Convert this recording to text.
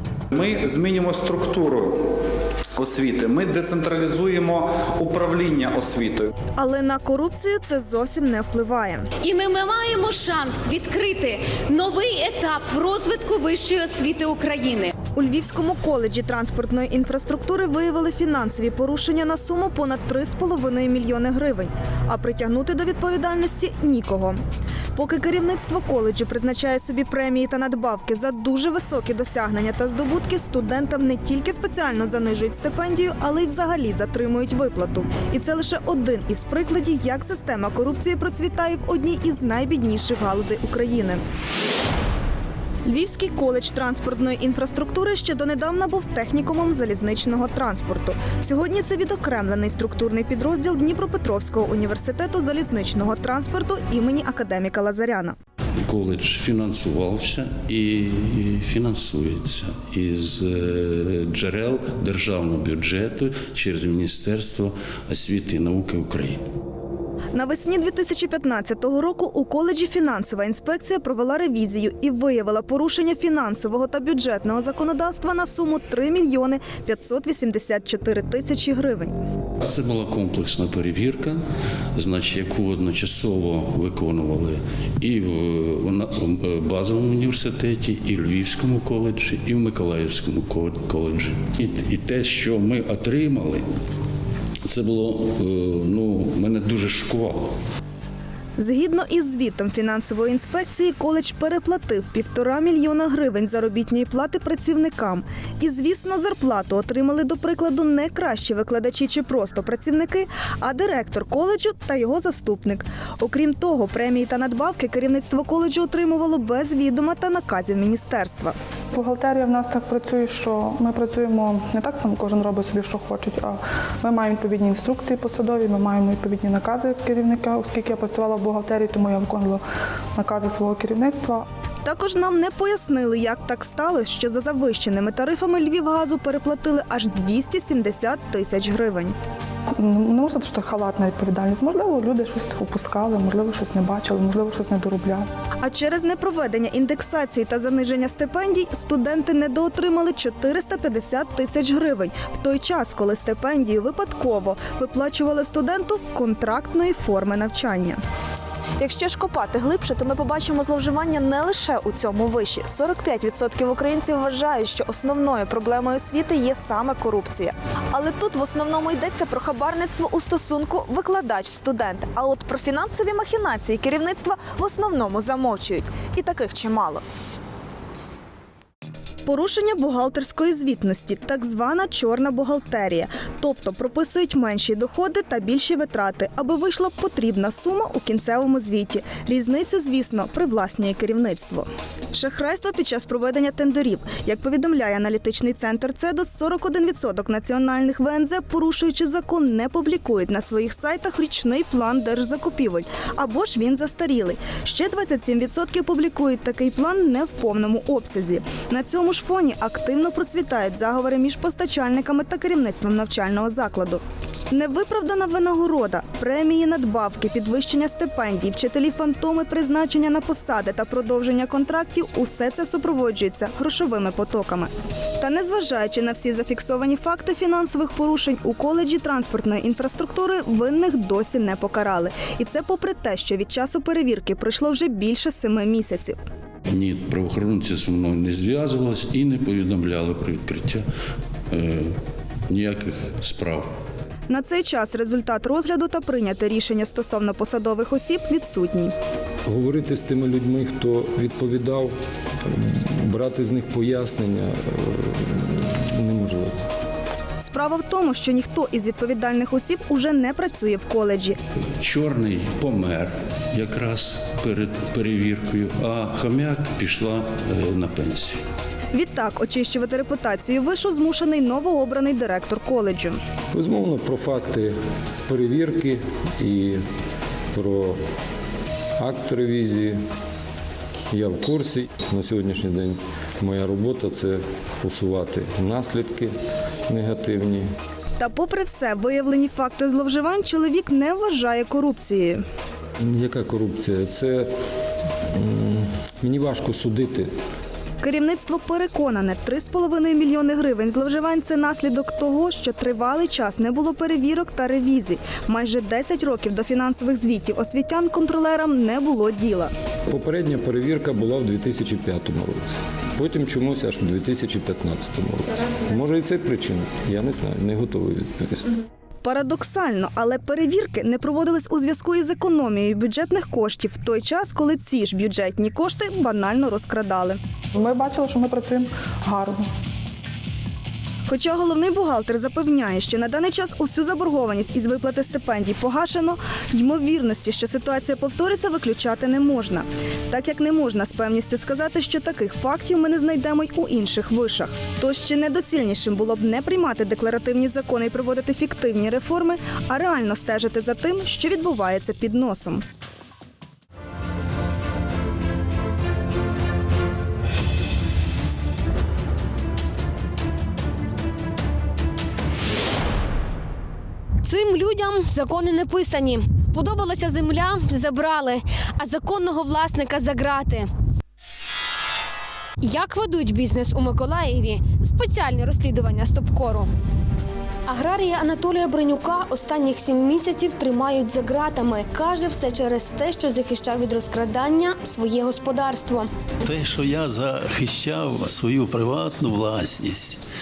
Ми змінюємо структуру освіти. Ми децентралізуємо управління освітою. Але на корупцію це зовсім не впливає. І ми, ми маємо шанс відкрити новий етап в розвитку вищої освіти України. У Львівському коледжі транспортної інфраструктури виявили фінансові порушення на суму понад 3,5 мільйони гривень, а притягнути до відповідальності нікого. Поки керівництво коледжу призначає собі премії та надбавки за дуже високі досягнення та здобутки, студентам не тільки спеціально занижують стипендію, але й взагалі затримують виплату. І це лише один із прикладів, як система корупції процвітає в одній із найбідніших галузей України. Львівський коледж транспортної інфраструктури ще донедавна був технікумом залізничного транспорту. Сьогодні це відокремлений структурний підрозділ Дніпропетровського університету залізничного транспорту імені академіка Лазаряна. Коледж фінансувався і фінансується із е, джерел державного бюджету через Міністерство освіти і науки України. Навесні 2015 року у коледжі фінансова інспекція провела ревізію і виявила порушення фінансового та бюджетного законодавства на суму 3 мільйони 584 тисячі гривень. Це була комплексна перевірка, значить, яку одночасово виконували і в на- базовому університеті, і в Львівському коледжі, і в Миколаївському ко- коледжі. І те, що ми отримали, це було е, ну мене дуже шокувало. Згідно із звітом фінансової інспекції, коледж переплатив півтора мільйона гривень заробітної плати працівникам. І, звісно, зарплату отримали, до прикладу, не кращі викладачі чи просто працівники, а директор коледжу та його заступник. Окрім того, премії та надбавки керівництво коледжу отримувало без відома та наказів міністерства. Бухгалтерія в нас так працює, що ми працюємо не так, там кожен робить собі, що хоче, а ми маємо відповідні інструкції посадові, ми маємо відповідні накази керівника, оскільки я працювала в бухгалтерії, тому я виконувала накази свого керівництва. Також нам не пояснили, як так сталося, що за завищеними тарифами Львівгазу переплатили аж 270 тисяч гривень. Не можу сказати, що халатна відповідальність. Можливо, люди щось опускали, можливо, щось не бачили, можливо, щось не доробляли. А через непроведення індексації та заниження стипендій студенти недоотримали 450 тисяч гривень в той час, коли стипендію випадково виплачували студенту контрактної форми навчання. Якщо ж копати глибше, то ми побачимо зловживання не лише у цьому виші. 45% українців вважають, що основною проблемою освіти є саме корупція. Але тут в основному йдеться про хабарництво у стосунку викладач-студент. А от про фінансові махінації керівництва в основному замовчують. І таких чимало. Порушення бухгалтерської звітності, так звана чорна бухгалтерія, тобто прописують менші доходи та більші витрати, аби вийшла потрібна сума у кінцевому звіті. Різницю, звісно, привласнює керівництво. Шахрайство під час проведення тендерів, як повідомляє аналітичний центр ЦЕДОС, 41% національних ВНЗ, порушуючи закон, не публікують на своїх сайтах річний план держзакупівель або ж він застарілий. Ще 27% публікують такий план не в повному обсязі. На цьому ж фоні активно процвітають заговори між постачальниками та керівництвом навчального закладу. Невиправдана винагорода, премії, надбавки, підвищення стипендій, вчителі фантоми, призначення на посади та продовження контрактів усе це супроводжується грошовими потоками. Та незважаючи на всі зафіксовані факти фінансових порушень у коледжі транспортної інфраструктури винних досі не покарали. І це попри те, що від часу перевірки пройшло вже більше семи місяців. Ні, правоохоронці зі мною не зв'язувалися і не повідомляли про відкриття е, ніяких справ. На цей час результат розгляду та прийняте рішення стосовно посадових осіб відсутній. говорити з тими людьми, хто відповідав, брати з них пояснення. Справа в тому, що ніхто із відповідальних осіб уже не працює в коледжі. Чорний помер якраз перед перевіркою, а хомяк пішла е, на пенсію. Відтак, очищувати репутацію вишу змушений новообраний директор коледжу. Безумовно, про факти перевірки і про акт ревізії. Я в курсі. На сьогоднішній день моя робота це усувати наслідки негативні. Та, попри все, виявлені факти зловживань чоловік не вважає корупцією. Яка корупція? Це Мені важко судити Керівництво переконане, 3,5 мільйони гривень зловживань це наслідок того, що тривалий час не було перевірок та ревізій. Майже 10 років до фінансових звітів освітян контролерам не було діла. Попередня перевірка була в 2005 році. Потім чомусь аж в 2015 році. Може і це причина? Я не знаю, не готовий відповісти. Парадоксально, але перевірки не проводились у зв'язку із економією бюджетних коштів в той час, коли ці ж бюджетні кошти банально розкрадали. Ми бачили, що ми працюємо гарно. Хоча головний бухгалтер запевняє, що на даний час усю заборгованість із виплати стипендій погашено, ймовірності, що ситуація повториться, виключати не можна. Так як не можна з певністю сказати, що таких фактів ми не знайдемо й у інших вишах. Тож ще недоцільнішим було б не приймати декларативні закони і проводити фіктивні реформи, а реально стежити за тим, що відбувається під носом. Цим людям закони не писані. Сподобалася земля, забрали, а законного власника заграти. Як ведуть бізнес у Миколаєві? Спеціальне розслідування стопкору. Аграрія Анатолія Бринюка останніх сім місяців тримають за ґратами. Каже, все через те, що захищав від розкрадання своє господарство. Те, що я захищав свою приватну власність,